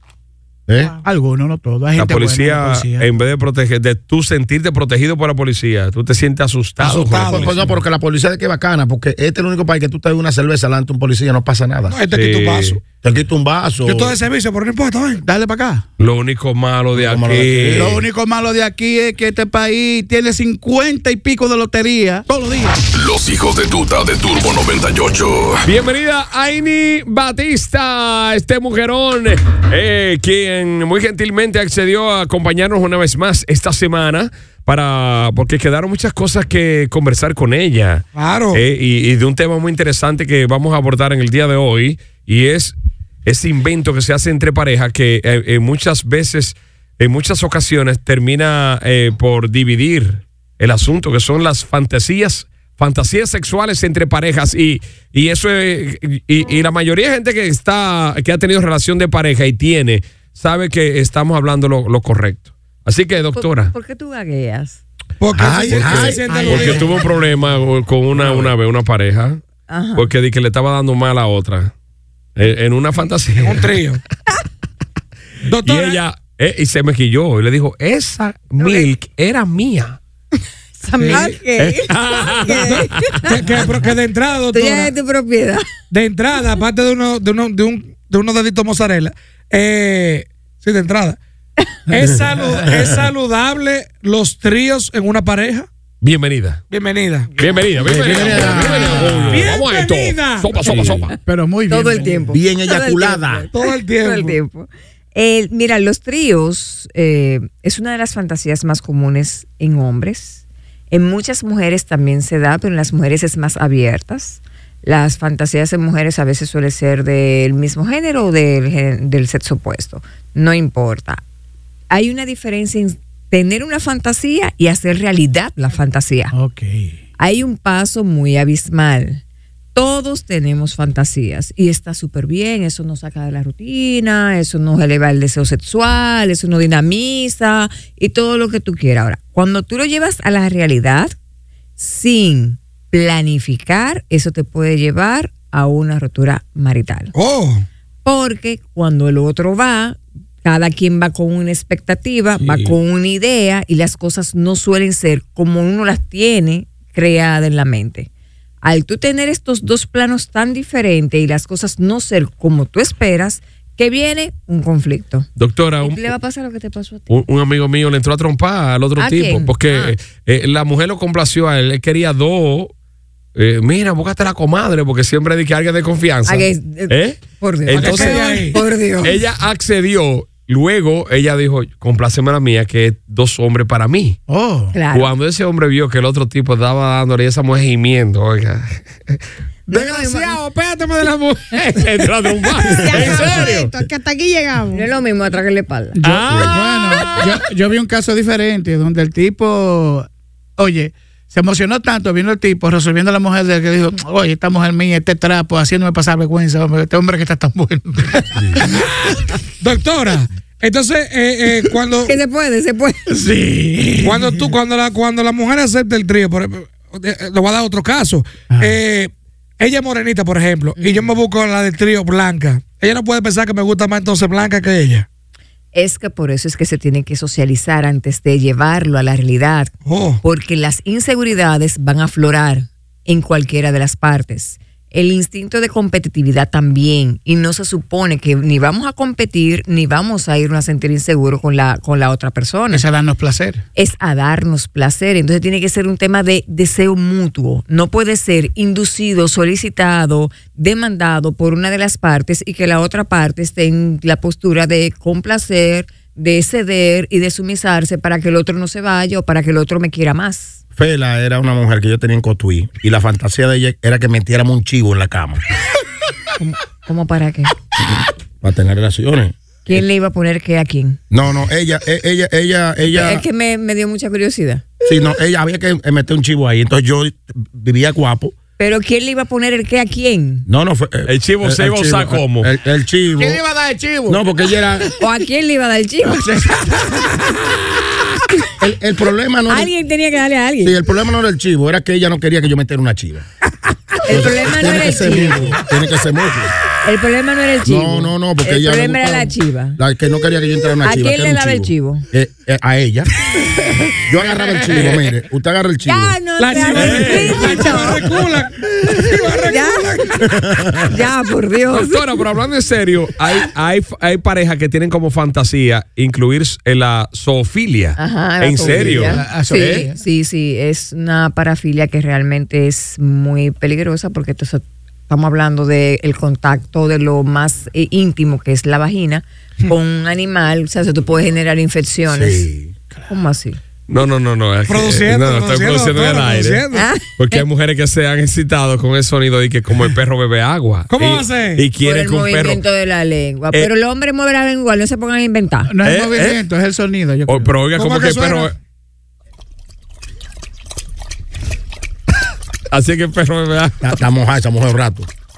¿Eh? Algunos no todos. Hay La gente buena, policía, la policía. en vez de protegerte, de tú sentirte protegido por la policía, tú te sientes asustado. por la Pues, pues, policía. no, porque la policía de que bacana, porque este es el único país que tú te das una cerveza delante de un policía, no pasa nada. No, este quita Sí. un vaso. Te quita un vaso. Yo estoy de servicio, pero no importa, ven. Dale para acá. Lo único malo de Lo malo aquí. de Lo único malo de aquí es que este país tiene 50 y pico de lotería todos los días. Los hijos de tuta de Turbo 98. Bienvenida Aini Batista, este mujerón, eh, quien muy gentilmente accedió a acompañarnos una vez más esta semana para porque quedaron muchas cosas que conversar con ella Claro. Eh, y, y de un tema muy interesante que vamos a abordar en el día de hoy y es ese invento que se hace entre parejas que eh, eh, muchas veces, en muchas ocasiones termina eh, por dividir el asunto que son las fantasías fantasías sexuales entre parejas y, y eso es- y, y la mayoría de gente que está que ha tenido relación de pareja y tiene sabe que estamos hablando lo, lo correcto así que doctora qué tú gagueas? Porque Ay, se, siente- ay, se siente ay, algo ay. porque bien. tuve un problema con una una vez una pareja Ajá. porque di que le estaba dando mal a otra. eh, En, en una fantasía. Un trío. y Doctora, ella, eh, y se me quilló y le dijo, esa milk era mía. que, que- pero que de entrada, doctora, tu propiedad. de entrada, aparte de uno, de uno, de un, de unos deditos mozzarella, eh, sí, de entrada. ¿Es, salu- ¿Es saludable los tríos en una pareja? Bienvenida. Bienvenida. Bienvenida, bienvenida. Bienvenida. Bienvenida, Julio. Vamos a esto. Bienvenida. Sopa, sopa, sopa. Pero muy bien. Todo el tiempo. Bien Todo el eyaculada. tiempo. Todo el tiempo. Todo el tiempo. Eh, mira, los tríos eh, es una de las fantasías más comunes en hombres. En muchas mujeres también se da, pero en las mujeres es más abiertas. Las fantasías en mujeres a veces suele ser del mismo género o del, gen- del sexo opuesto. No importa. Hay una diferencia en tener una fantasía y hacer realidad la fantasía Ok. hay un paso muy abismal. Todos tenemos fantasías y está súper bien, eso nos saca de la rutina, eso nos eleva el deseo sexual, eso nos dinamiza y todo lo que tú quieras. Ahora, cuando tú lo llevas a la realidad sin planificar, eso te puede llevar a una rotura marital. Porque cuando el otro va, cada quien va con una expectativa, va con una idea y las cosas no suelen ser como uno las tiene creadas en la mente. Al tú tener estos dos planos tan diferentes y las cosas no ser como tú esperas, que viene un conflicto. Doctora, Y un, le va a pasar lo que te pasó a ti. un- un amigo mío le entró a trompar al otro ¿A tipo quién? porque Ah. eh, eh, la mujer lo complació a él. Él quería dos. Eh, mira, búscate la comadre porque siempre di que alguien de confianza. Ah, que- ¿Eh? Por Dios. Entonces, por Dios. ella accedió. Luego ella dijo, compláceme la mía, que es dos hombres para mí. Claro. Cuando ese hombre vio que el otro tipo estaba dándole y esa mujer gimiendo, oiga, Desgraciado, pégateme de la mujer. entró a trompar. ¿En serio? Esto, que hasta aquí llegamos. No es lo mismo atrás que la espalda. Yo, bueno, yo, yo vi un caso diferente donde el tipo, oye, se emocionó tanto viendo el tipo resolviendo a la mujer de que dijo, oye, esta mujer mía, este trapo, haciéndome pasar vergüenza, hombre, este hombre que está tan bueno. Doctora, entonces, eh, eh, cuando. Que se puede, se puede. Sí. Cuando tú, cuando la, cuando la mujer acepta el trío, por ejemplo, eh, eh, lo voy a dar otro caso. Eh, ella es morenita, por ejemplo, y Mm. yo me busco la del trío blanca. Ella no puede pensar que me gusta más entonces blanca que ella. Es que por eso es que se tiene que socializar antes de llevarlo a la realidad, Oh. porque las inseguridades van a aflorar en cualquiera de las partes. El instinto de competitividad también, y no se supone que ni vamos a competir ni vamos a irnos a sentir inseguros con la, con la otra persona. Es a darnos placer. Es a darnos placer, entonces tiene que ser un tema de deseo mutuo. No puede ser inducido, solicitado, demandado por una de las partes y que la otra parte esté en la postura de complacer, de ceder y de sumisarse para que el otro no se vaya o para que el otro me quiera más. Fela era una mujer que yo tenía en Cotuí y la fantasía de ella era que metiéramos un chivo en la cama ¿Cómo, cómo para qué? para tener relaciones. ¿Quién le iba a poner qué a quién? No, no, ella, e- ella, ella, ella. Es que me, me dio mucha curiosidad. Sí, no, ella había que meter un chivo ahí. Entonces yo vivía guapo. ¿Pero quién le iba a poner el qué a quién? No, no fue. eh, El chivo se iba a usar como. El, el chivo. ¿Quién le iba a dar el chivo? No, porque ella era. ¿O a quién le iba a dar el chivo? El, el problema no era. Alguien tenía que darle a alguien. Sí, el problema no era el chivo, era que ella no quería que yo metiera una chiva. El problema no Tiene era que el ser chivo. mutuo, tiene que ser mutuo. El problema no era el chivo. No, no, no, porque el ella le problema era gustaba- la chiva. La que no quería que yo entrara una ¿A chiva. quién que le era un daba el chivo? Eh, eh, a ella. Yo agarraba el chivo, mire. Usted agarra el chivo. Ya, no La te chiva- hagas la chiva ridículo. recula. Ya, ya, por Dios. Doctora, pero hablando en serio, hay, hay, hay parejas que tienen como fantasía incluir en la zoofilia. Ajá, la ¿En zoofilia. serio? Sí, sí, sí, es una parafilia que realmente es muy peligrosa porque entonces estamos hablando del el contacto de lo más eh, íntimo que es la vagina con un animal, o sea, eso te puede generar infecciones. ¿Cómo así? No, no, no, no. es que- Produciendo, no, no, estoy produciendo, produciendo en el doctora, aire. produciendo. Ah. Porque hay mujeres que se han excitado con el sonido de que como el perro bebe agua. ¿Cómo y, va a ser? Y Por quiere el que un perro. movimiento de la lengua. Eh. Pero el hombre mueve la lengua, no se pongan a inventar. No es Eh, el movimiento, es el sonido. Yo O- creo. pero eh, oiga, ¿Cómo como que que el perro. suena? Así que el perro bebe agua. Está, está mojada esa mujer un rato. Ah.